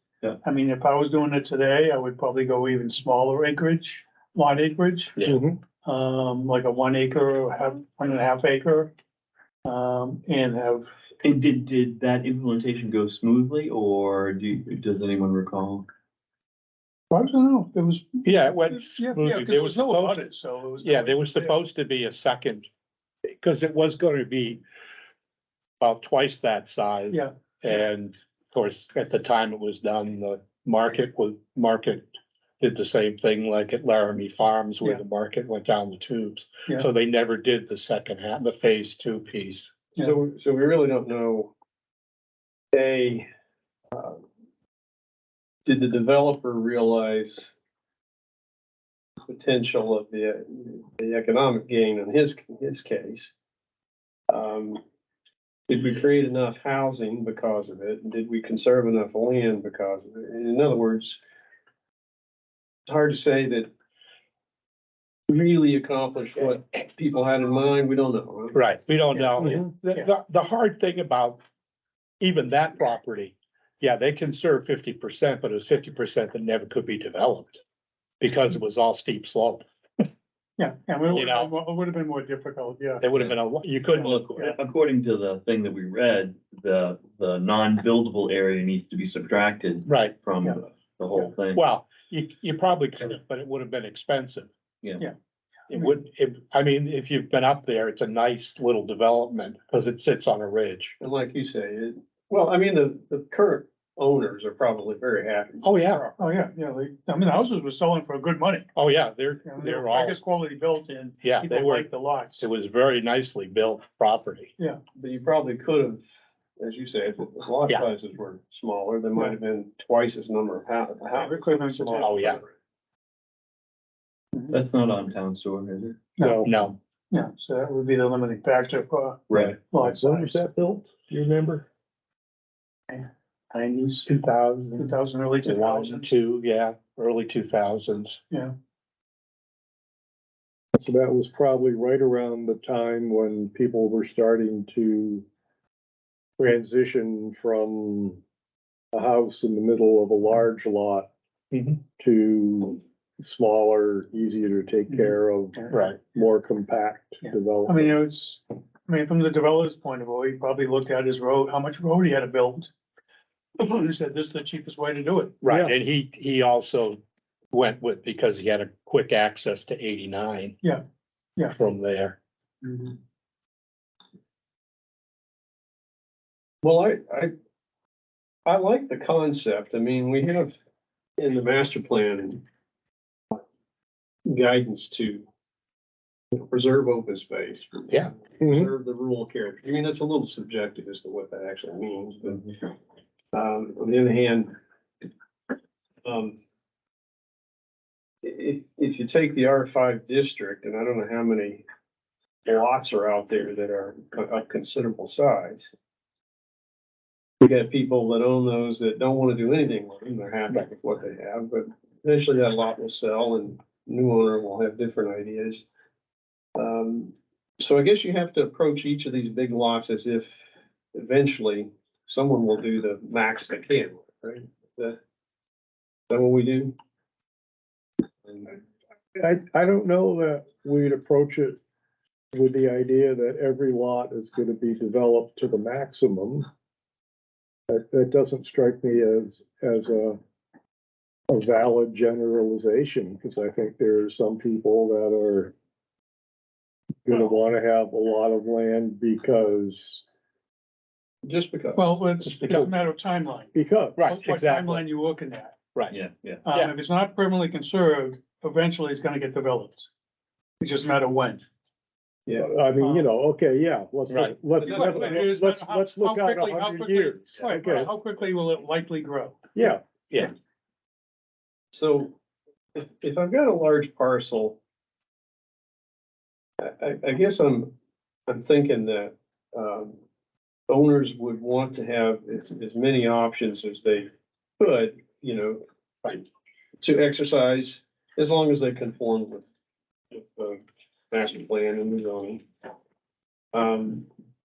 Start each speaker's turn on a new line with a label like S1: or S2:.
S1: Yeah.
S2: I mean, if I was doing it today, I would probably go even smaller acreage, lot acreage,
S1: Yeah.
S3: Mhm.
S2: um, like a one acre or half, one and a half acre. Um, and have,
S1: And did, did that implementation go smoothly or do, you- does anyone recall?
S2: I don't know, it was,
S3: Yeah, it went
S2: yeah, yeah,
S3: smoothly.
S2: 'cause
S3: There was
S2: no
S3: supposed,
S2: audit, so it was.
S3: yeah, there was supposed to be a second, because it was gonna be about twice that size.
S2: Yeah.
S3: And of course, at the time it was done, the market was, market did the same thing like at Laramie Farms where
S2: Yeah.
S3: the market went down the tubes.
S2: Yeah.
S3: So they never did the second half, the phase two piece.
S2: Yeah.
S4: So, so we really don't know. A. uh, Did the developer realize? Potential of the, the economic gain in his, his case? Um, did we create enough housing because of it? And Did we conserve enough land because of it? In other words. It's hard to say that. Really accomplished what people had in mind. We don't know.
S3: Right, we don't know.
S4: Mhm.
S2: mm-hmm,
S3: The, the, the hard thing about even that property, yeah, they can serve fifty percent, but it was fifty percent that never could be developed. Because
S2: Mm-hmm.
S3: it was all steep slope.
S2: Yeah, yeah, it would,
S3: You know.
S2: it would have been more difficult, yeah.
S3: There would have been a, lo- you couldn't,
S1: Well, ac- according to the thing that we read, the, the non-buildable area needs to be subtracted
S3: right,
S1: from
S2: Yeah.
S1: the whole thing.
S3: well, you, you probably could have, but it would have been expensive.
S1: Yeah.
S2: Yeah.
S3: It would, it, I mean, if you've been up there, it's a nice little development, because it sits on a ridge.
S4: And like you say, it, well, I mean, the, the current owners are probably very happy.
S3: Oh, yeah,
S2: Oh, yeah, yeah, like, I mean, the houses were selling for good money.
S3: oh, yeah, they're,
S2: you know,
S3: they're
S2: I
S3: all,
S2: guess quality built and
S3: yeah, they
S2: people
S3: were,
S2: liked the lots.
S3: it was very nicely built property.
S4: But you probably could have, as you say, if the lot
S3: Yeah.
S4: sizes were smaller, there might have been twice as number of hou- houses.
S2: it could have been-
S4: Smaller.
S3: Oh, yeah.
S1: That's not on town store, is it?
S2: No.
S3: No,
S2: Yeah, so that would be the limiting factor for
S1: Right.
S2: lot size.
S4: that built? Do you remember?
S2: Nineties,
S3: two
S2: two
S3: thousand,
S2: thousand, early two
S3: one,
S2: thousands.
S3: two, yeah, early two thousands.
S5: So that was probably right around the time when people were starting to transition from a house in the middle of a large lot
S3: Mhm.
S5: to smaller, easier to take care of,
S3: Right,
S5: more compact
S2: Yeah. I mean,
S5: development.
S2: it was, I mean, from the developer's point of view, he probably looked at his road, how much road he had to build. He said, this is the cheapest way to do it.
S3: right, and he, he also went with, because he had a quick access to eighty-nine.
S2: Yeah, yeah.
S3: From there,
S4: Well, I, I, I like the concept. I mean, we have in the master plan and guidance to you know, preserve open space.
S3: Yeah.
S5: Mhm.
S4: Preserve the rural character. I mean, that's a little subjective as to what that actually means, but um, on the other hand, um, i- if, if you take the R five district, and I don't know how many lots are out there that are co- of considerable size. You got people that own those that don't wanna do anything with them, they're happy with what they have, but eventually that lot will sell and new owner will have different ideas. Um, so I guess you have to approach each of these big lots as if eventually someone will do the max they can, right? Is that, is that what we do?
S5: I, I don't know that we'd approach it with the idea that every lot is gonna be developed to the maximum. That, that doesn't strike me as, as a, a valid generalization, because I think there are some people that are gonna wanna have a lot of land because,
S4: Just because.
S2: Well, it's it's a matter of timeline.
S5: because.
S3: Right,
S2: What
S3: exactly.
S2: Timeline you're looking at.
S3: right,
S1: Yeah, yeah.
S2: Um,
S3: Yeah.
S2: if it's not permanently conserved, eventually it's gonna get developed. It's just a matter of when.
S5: I mean, you know, okay, yeah, let's,
S3: Right.
S5: look-
S2: But
S5: let's,
S2: the question is,
S5: let's, let's,
S2: how-
S5: let's look
S2: how
S5: out
S2: quickly-
S5: a
S2: how
S5: hundred
S2: quickly-
S5: years.
S2: Right,
S5: Okay.
S2: right, how quickly will it likely grow?
S5: Yeah,
S4: So if, if I've got a large parcel, I, I, I guess I'm, I'm thinking that, um, owners would want to have as, as many options as they could, you know,
S3: Right.
S4: to exercise as long as they conform with, with the master plan and the zoning. Um,